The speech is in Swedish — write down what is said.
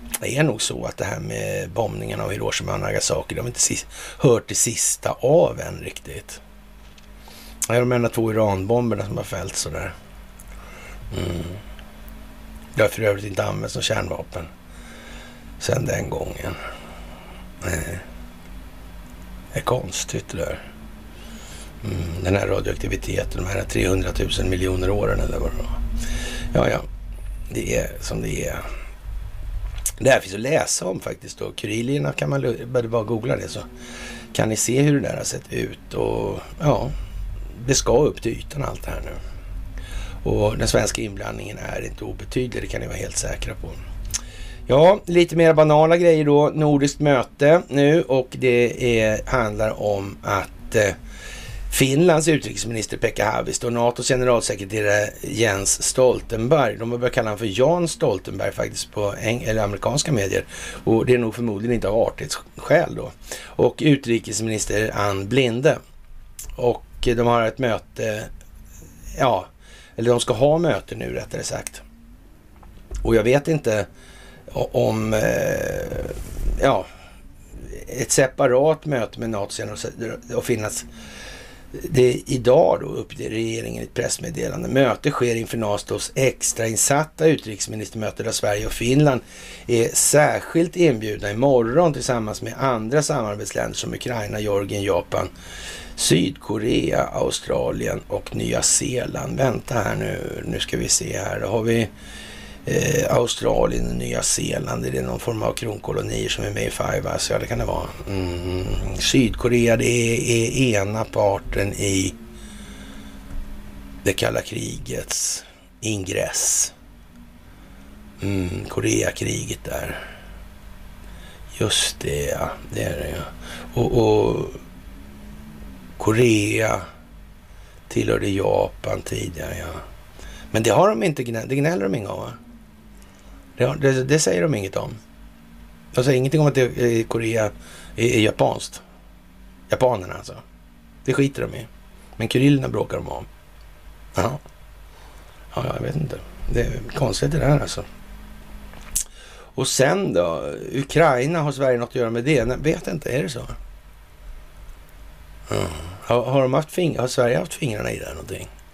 det är nog så att det här med bombningarna av Hiroshima och Nagasaki, de har inte hört det sista av än riktigt. Det är de enda två Iranbomberna som har fällts sådär. Mm. Det har för övrigt inte använts som kärnvapen sedan den gången. Nej. Det är konstigt det där. Mm, den här radioaktiviteten, de här 300 000 miljoner åren eller vad det var. Ja, ja, det är som det är. Det här finns att läsa om faktiskt. Då. Kurilierna kan man bara googla det så kan ni se hur det där har sett ut. Och ja, det ska upp till ytan allt det här nu. Och den svenska inblandningen är inte obetydlig, det kan ni vara helt säkra på. Ja, lite mer banala grejer då. Nordiskt möte nu och det är, handlar om att eh, Finlands utrikesminister Pekka Haavisto och NATOs generalsekreterare Jens Stoltenberg, de har börjat kalla honom för Jan Stoltenberg faktiskt på eller amerikanska medier. Och det är nog förmodligen inte av artighetsskäl då. Och utrikesminister Ann Blinde. Och de har ett möte, ja, eller de ska ha möte nu rättare sagt. Och jag vet inte om, eh, ja, ett separat möte med NATO och Finlands det är idag då uppger regeringen i ett pressmeddelande. Möte sker inför NATOs extrainsatta utrikesministermöte där Sverige och Finland är särskilt inbjudna imorgon tillsammans med andra samarbetsländer som Ukraina, Georgien, Japan, Sydkorea, Australien och Nya Zeeland. Vänta här nu, nu ska vi se här. Då har vi eh, Australien och Nya Zeeland. Är det någon form av kronkolonier som är med i Five Eyes? Ja, det kan det vara. Mm. Sydkorea, det är, är ena parten i det kalla krigets ingress. Mm, Koreakriget där. Just det, ja. Det är det ja. Och, och Korea tillhörde Japan tidigare, ja. Men det har de inte gnällt, det gnäller de inget om va? Det, det, det, säger de inget om. De säger ingenting om att det, Korea är, är japanskt. Japanerna alltså. Det skiter de i. Men kyrillerna bråkar de om. Jaha. Ja, jag vet inte. Det är konstigt det där alltså. Och sen då? Ukraina, har Sverige något att göra med det? Nej, vet inte, är det så? Mm. Har, har, de haft fing- har Sverige haft fingrarna i det någonting?